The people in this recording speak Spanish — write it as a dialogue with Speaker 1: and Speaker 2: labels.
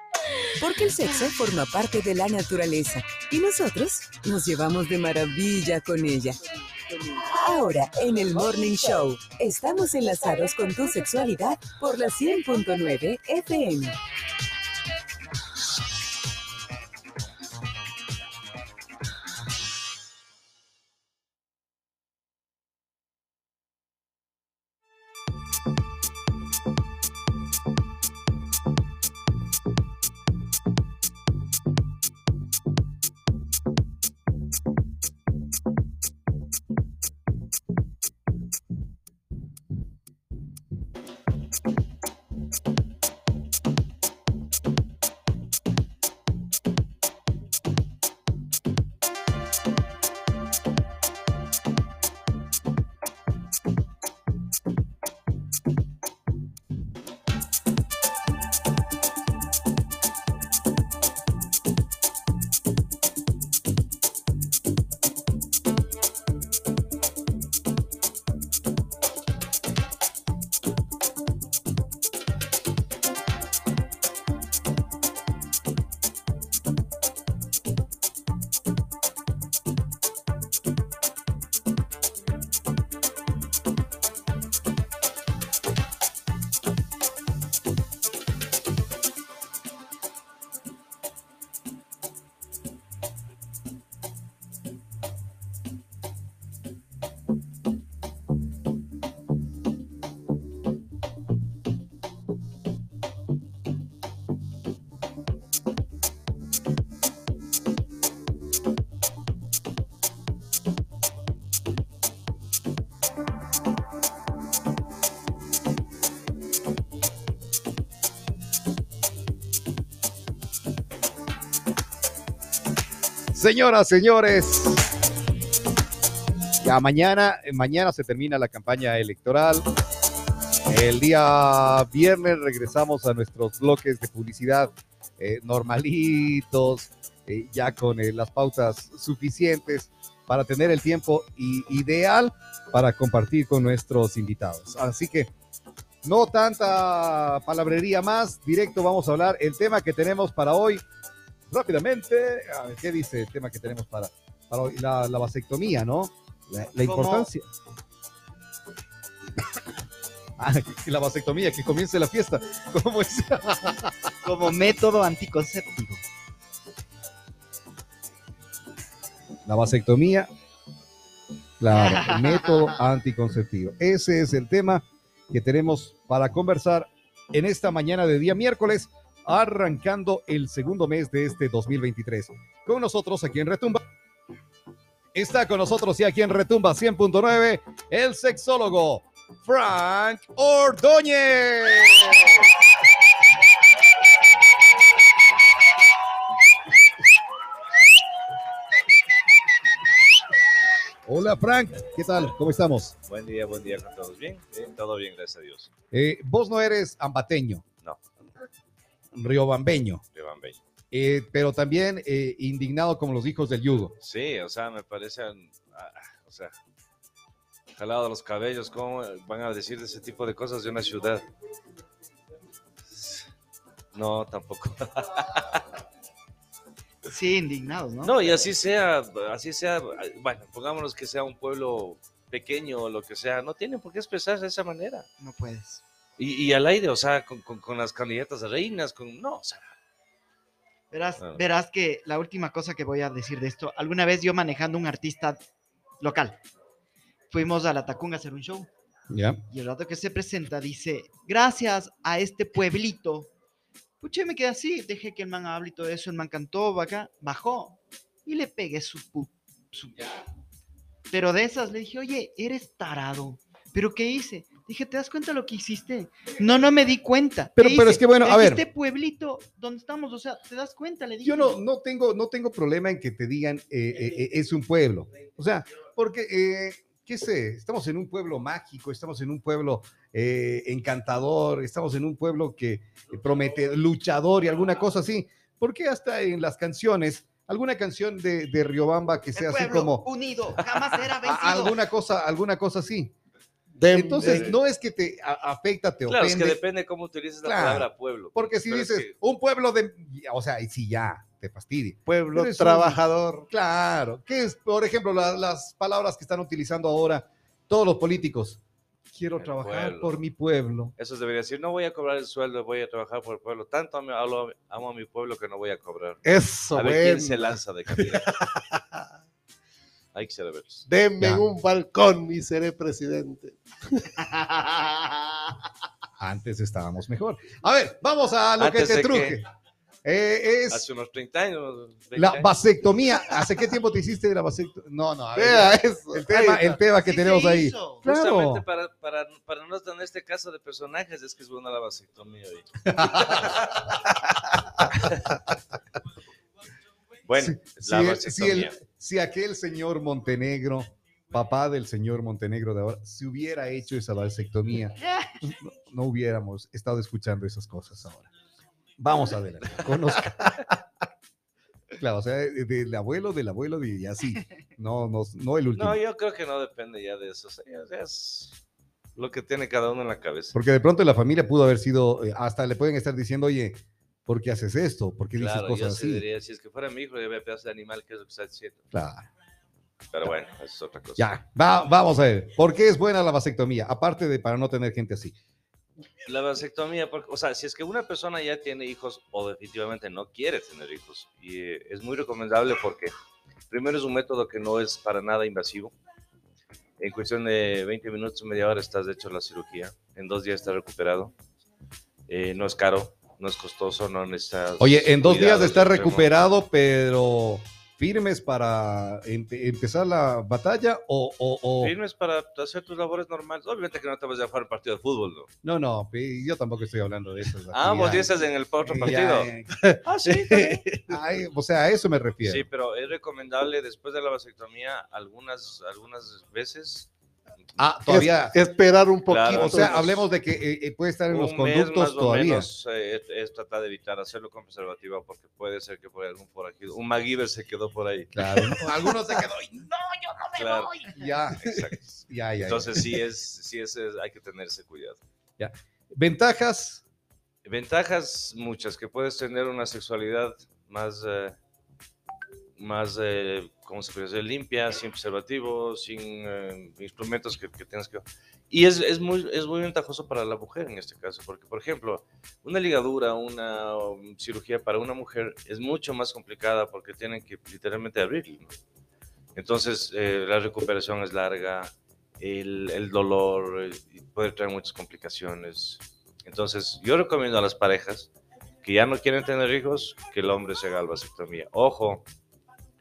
Speaker 1: Porque el sexo forma parte de la naturaleza y nosotros nos llevamos de maravilla con ella. Ahora, en el Morning Show, estamos enlazados con tu sexualidad por la 100.9 FM.
Speaker 2: Señoras, señores, ya mañana, mañana se termina la campaña electoral. El día viernes regresamos a nuestros bloques de publicidad eh, normalitos, eh, ya con eh, las pautas suficientes para tener el tiempo ideal para compartir con nuestros invitados. Así que no tanta palabrería más, directo vamos a hablar. El tema que tenemos para hoy rápidamente, a ver, ¿qué dice el tema que tenemos para, para hoy? La, vasectomía, ¿no? La, importancia. Ah, la vasectomía, que comience la fiesta. ¿Cómo es?
Speaker 3: Como método anticonceptivo.
Speaker 2: La vasectomía, claro, método anticonceptivo. Ese es el tema que tenemos para conversar en esta mañana de día miércoles arrancando el segundo mes de este 2023. Con nosotros aquí en Retumba. Está con nosotros y aquí en Retumba 100.9 el sexólogo Frank Ordóñez. Hola Frank, ¿qué tal? ¿Cómo estamos?
Speaker 4: Buen día, buen día con todos. ¿Bien? todo bien, gracias a Dios.
Speaker 2: Eh, vos no eres ambateño. Riobambeño.
Speaker 4: Riobambeño.
Speaker 2: Eh, pero también eh, indignado como los hijos del yugo.
Speaker 4: Sí, o sea, me parece, ah, o sea, jalado los cabellos, ¿cómo van a decir de ese tipo de cosas de una ciudad? No, tampoco.
Speaker 3: Sí, indignados, ¿no?
Speaker 4: No, y así sea, así sea, bueno, pongámonos que sea un pueblo pequeño o lo que sea, no tienen por qué expresarse de esa manera.
Speaker 3: No puedes.
Speaker 4: Y, al aire, o sea, con, con, las candidatas a reinas, con, no, o sea.
Speaker 3: Verás, ah. verás que la última cosa que voy a decir de esto, alguna vez yo manejando un artista local, fuimos a la Tacunga a hacer un show.
Speaker 2: Ya.
Speaker 3: Y el rato que se presenta dice, gracias a este pueblito. Puché, me quedé así, dejé que el man hable y todo eso, el man cantó, acá, bajó y le pegué su... su... Pero de esas le dije, oye, eres tarado. ¿Pero qué hice? Dije, ¿te das cuenta lo que hiciste? No, no me di cuenta.
Speaker 2: Pero, pero es que bueno, a ver.
Speaker 3: Este pueblito donde estamos, o sea, ¿te das cuenta? Le dije,
Speaker 2: yo no, no, tengo, no tengo problema en que te digan eh, eh, eh, es un pueblo. O sea, porque, qué sé, estamos en un pueblo mágico, estamos en un pueblo encantador, estamos en un pueblo que promete luchador y alguna cosa así. ¿Por qué hasta en las canciones alguna canción de, de Riobamba que sea así como
Speaker 3: unido jamás será
Speaker 2: a-
Speaker 3: vencido.
Speaker 2: alguna cosa, alguna cosa así.
Speaker 5: Dem-
Speaker 2: Entonces,
Speaker 5: dem-
Speaker 2: no es que te a- afecta, te
Speaker 4: Claro, es
Speaker 2: ofende,
Speaker 4: que depende cómo utilices la
Speaker 2: Claro.
Speaker 4: palabra pueblo.
Speaker 2: porque si
Speaker 4: Pero es
Speaker 2: dices
Speaker 4: que-
Speaker 2: un pueblo de, o sea, y si ya te fastidia.
Speaker 5: pueblo
Speaker 2: es un-
Speaker 5: trabajador.
Speaker 2: Claro, que es, por ejemplo, la- las palabras que están utilizando ahora todos los políticos. Quiero
Speaker 4: El
Speaker 2: trabajar
Speaker 4: pueblo.
Speaker 2: por mi pueblo.
Speaker 4: Eso debería decir, no voy a cobrar el sueldo, voy a trabajar por el pueblo. Tanto amo, amo- amo a mi pueblo que no voy a cobrar.
Speaker 5: Eso,
Speaker 4: A ver quién se lanza de. Hay que ver.
Speaker 5: Denme
Speaker 2: Ya.
Speaker 5: un balcón y seré presidente.
Speaker 2: Antes estábamos mejor. A ver, vamos a lo
Speaker 4: Antes
Speaker 2: que te truje. Eh, es
Speaker 4: Hace unos 30 años. 20
Speaker 2: la vasectomía. ¿Hace qué tiempo te hiciste la vasectomía? No, no, a ver,
Speaker 5: Vea eso.
Speaker 2: el tema, el tema que
Speaker 3: Sí
Speaker 2: tenemos ahí. Claro.
Speaker 4: Justamente para, para, para no tener este caso de personajes, es que es buena la vasectomía hoy. bueno, la vasectomía.
Speaker 2: el- si aquel señor Montenegro, papá del señor Montenegro de ahora, si hubiera hecho esa vasectomía, no, no hubiéramos estado escuchando esas cosas ahora. Vamos adelante. Conozca. Claro, o sea, de- del abuelo, del abuelo y así. No, no, no el último.
Speaker 4: No, yo creo que no depende ya de eso. o sea, es lo que tiene cada uno en la cabeza.
Speaker 2: Porque de pronto la familia pudo haber sido, eh, hasta le pueden estar diciendo, oye, ¿por qué haces esto? ¿Por qué dices
Speaker 4: Claro, yo
Speaker 2: cosas
Speaker 4: sí
Speaker 2: así?
Speaker 4: diría, si es que fuera mi hijo, yo veía pedazo de animal, ¿qué es lo que está diciendo?
Speaker 2: Claro.
Speaker 4: Pero bueno, eso es otra cosa.
Speaker 2: Ya, va- vamos a ver. ¿Por qué es buena la vasectomía? Aparte de para no tener gente así.
Speaker 4: La vasectomía, porque, o sea, si es que una persona ya tiene hijos o definitivamente no quiere tener hijos, y eh, es muy recomendable porque primero es un método que no es para nada invasivo. En cuestión de 20 minutos, media hora estás hecho la cirugía. En dos días estás recuperado. Eh, no es caro, no es costoso, no necesitas.
Speaker 2: Oye, en dos días
Speaker 4: cuidados
Speaker 2: de estar
Speaker 4: extremos.
Speaker 2: recuperado, pero firmes para empe- empezar la batalla o... o- o-
Speaker 4: Firmes para hacer tus labores normales. Obviamente que no te vas a jugar un partido de fútbol, ¿no?
Speaker 2: No, no, yo tampoco estoy hablando de eso.
Speaker 4: Ah, vos dices en el otro partido. Ah, sí.
Speaker 2: Ay, o sea, a eso me refiero.
Speaker 4: Sí, pero es recomendable después de la vasectomía algunas, algunas veces.
Speaker 2: Ah, todavía...
Speaker 5: Es- esperar un poquito.
Speaker 4: Claro,
Speaker 2: o sea,
Speaker 4: entonces,
Speaker 2: hablemos de que eh, eh, puede estar en los conductos
Speaker 4: más o
Speaker 2: todavía.
Speaker 4: menos eh, es, tratar de evitar hacerlo con preservativo porque puede ser que por algún forajido, un MacGyver se quedó por ahí.
Speaker 2: Claro, algunos se quedó.
Speaker 4: Claro,
Speaker 2: Ya,
Speaker 4: exacto.
Speaker 2: ya, ya. ya.
Speaker 4: Entonces sí es, sí es, es- hay que tenerse cuidado.
Speaker 2: Ventajas,
Speaker 4: Ventajas muchas, que puedes tener una sexualidad más, eh, más eh, ¿cómo se puede decir? Limpia, sin preservativo, sin eh, instrumentos que, que tengas que... Y es, es, muy, es muy ventajoso para la mujer en este caso, porque, por ejemplo, una ligadura, una um, cirugía para una mujer es mucho más complicada porque tienen que literalmente abrirlo. ¿no? Entonces, eh, la recuperación es larga, el, dolor eh, puede traer muchas complicaciones. Entonces, yo recomiendo a las parejas que ya no quieren tener hijos que el hombre se haga la vasectomía. Ojo,